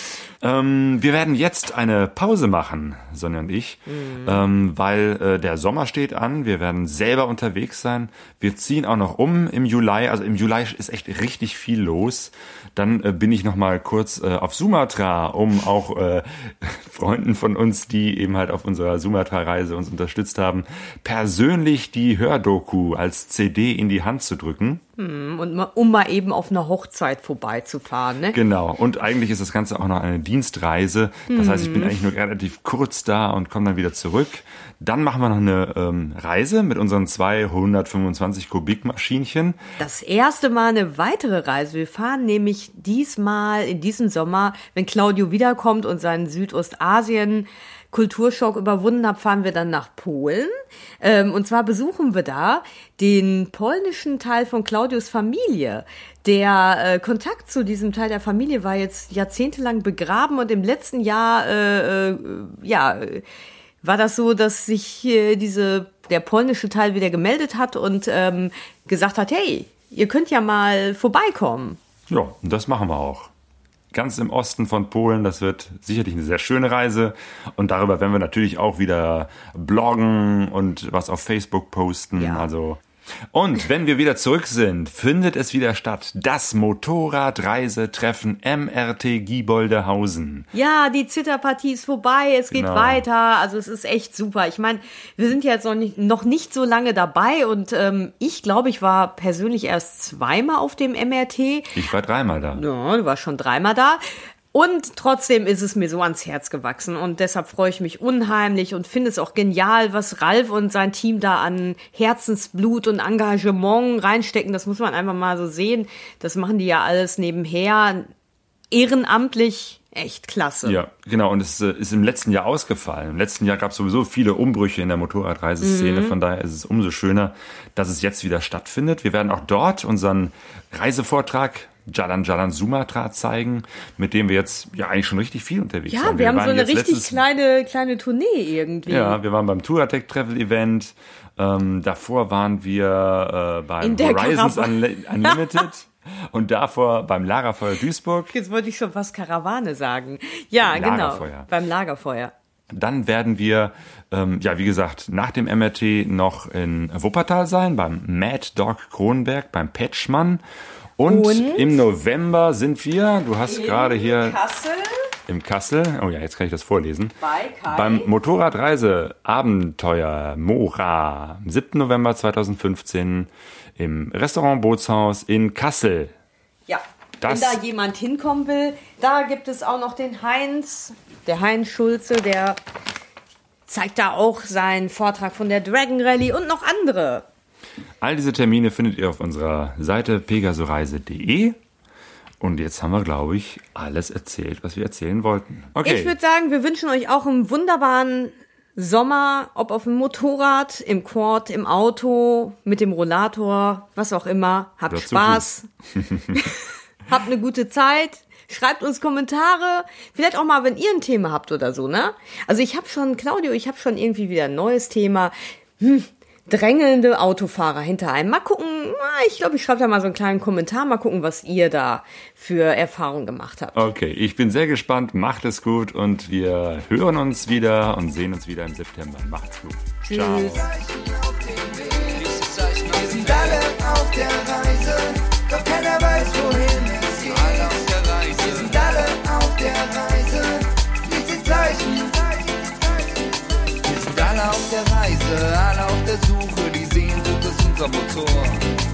Ähm, wir werden jetzt eine Pause machen, Sonja und ich, ähm, weil äh, der Sommer steht an. Wir werden selber unterwegs sein. Wir ziehen auch noch um im Juli. Also im Juli ist echt richtig viel los. Dann äh, bin ich noch mal kurz äh, auf Sumatra, um auch äh, Freunden von uns, die eben halt auf unserer Sumatra-Reise uns unterstützt haben, persönlich die Hördoku als CD in die Hand zu drücken. Und mal, um mal eben auf einer Hochzeit vorbeizufahren, ne? Genau. Und eigentlich ist das Ganze auch noch eine Dienstreise. Das heißt, ich bin eigentlich nur relativ kurz da und komme dann wieder zurück. Dann machen wir noch eine ähm, Reise mit unseren 225 Kubikmaschinchen. Das erste Mal eine weitere Reise. Wir fahren nämlich diesmal in diesem Sommer, wenn Claudio wiederkommt und seinen Südostasien Kulturschock überwunden hat, fahren wir dann nach Polen. Ähm, und zwar besuchen wir da den polnischen Teil von Claudius Familie. Der äh, Kontakt zu diesem Teil der Familie war jetzt jahrzehntelang begraben und im letzten Jahr, äh, äh, ja, war das so, dass sich diese, der polnische Teil wieder gemeldet hat und ähm, gesagt hat, hey, ihr könnt ja mal vorbeikommen. Ja, das machen wir auch. Ganz im Osten von Polen. Das wird sicherlich eine sehr schöne Reise. Und darüber werden wir natürlich auch wieder bloggen und was auf Facebook posten. Ja. Also. Und wenn wir wieder zurück sind, findet es wieder statt. Das Motorradreisetreffen MRT Gieboldehausen. Ja, die Zitterpartie ist vorbei, es geht Genau. weiter. Also es ist echt super. Ich meine, wir sind ja jetzt noch nicht, noch nicht so lange dabei und ähm, ich glaube, ich war persönlich erst zweimal auf dem MRT. Ich war dreimal da. Ja, du warst schon dreimal da. Und trotzdem ist es mir so ans Herz gewachsen und deshalb freue ich mich unheimlich und finde es auch genial, was Ralf und sein Team da an Herzensblut und Engagement reinstecken. Das muss man einfach mal so sehen. Das machen die ja alles nebenher, ehrenamtlich, echt klasse. Ja, genau. Und es äh, ist im letzten Jahr ausgefallen. Im letzten Jahr gab es sowieso viele Umbrüche in der Motorradreiseszene. Von daher ist es umso schöner, dass es jetzt wieder stattfindet. Wir werden auch dort unseren Reisevortrag Jalan Jalan Sumatra zeigen, mit dem wir jetzt ja eigentlich schon richtig viel unterwegs Ja, waren. wir, haben so eine richtig letztes- kleine, kleine Tournee irgendwie. Ja, wir waren beim Touratec Travel Event. Ähm, davor waren wir äh, beim Horizons. Unli- Unlimited. Und davor beim Lagerfeuer Duisburg. Jetzt wollte ich schon fast Karawane sagen. Ja, Lagerfeuer. genau. Beim Lagerfeuer. Dann werden wir, ähm, ja, wie gesagt, nach dem MRT noch in Wuppertal sein, beim Mad Dog Kronenberg, beim Petschmann. Und, Und? im November sind wir, du hast gerade hier Kassel im Kassel, oh ja, jetzt kann ich das vorlesen, bei Kai. beim Motorradreise Abenteuer Mora am 7. November 2015 im Restaurant Bootshaus in Kassel. Ja, Das- wenn da jemand hinkommen will, da gibt es auch noch den Heinz, der Heinz Schulze, der zeigt da auch seinen Vortrag von der Dragon Rally und noch andere. All diese Termine findet ihr auf unserer Seite pegasoreise.de. Und jetzt haben wir, glaube ich, alles erzählt, was wir erzählen wollten. Okay. Ich würde sagen, wir wünschen euch auch einen wunderbaren Sommer, ob auf dem Motorrad, im Quad, im Auto, mit dem Rollator, was auch immer. Habt Oder Spaß. habt eine gute Zeit. Schreibt uns Kommentare. Vielleicht auch mal, wenn ihr ein Thema habt oder so, ne? Also ich habe schon, Claudio, ich habe schon irgendwie wieder ein neues Thema. Hm, drängelnde Autofahrer hinter einem. Mal gucken, ich glaube, ich schreibe da mal so einen kleinen Kommentar. Mal gucken, was ihr da für Erfahrungen gemacht habt. Okay, ich bin sehr gespannt. Macht es gut und wir hören uns wieder und sehen uns wieder im September. Macht's gut. Ciao. Tschüss. Wir sind alle auf der Reise, der Reise, alle auf der Suche, die Sehnsucht ist unser Motor.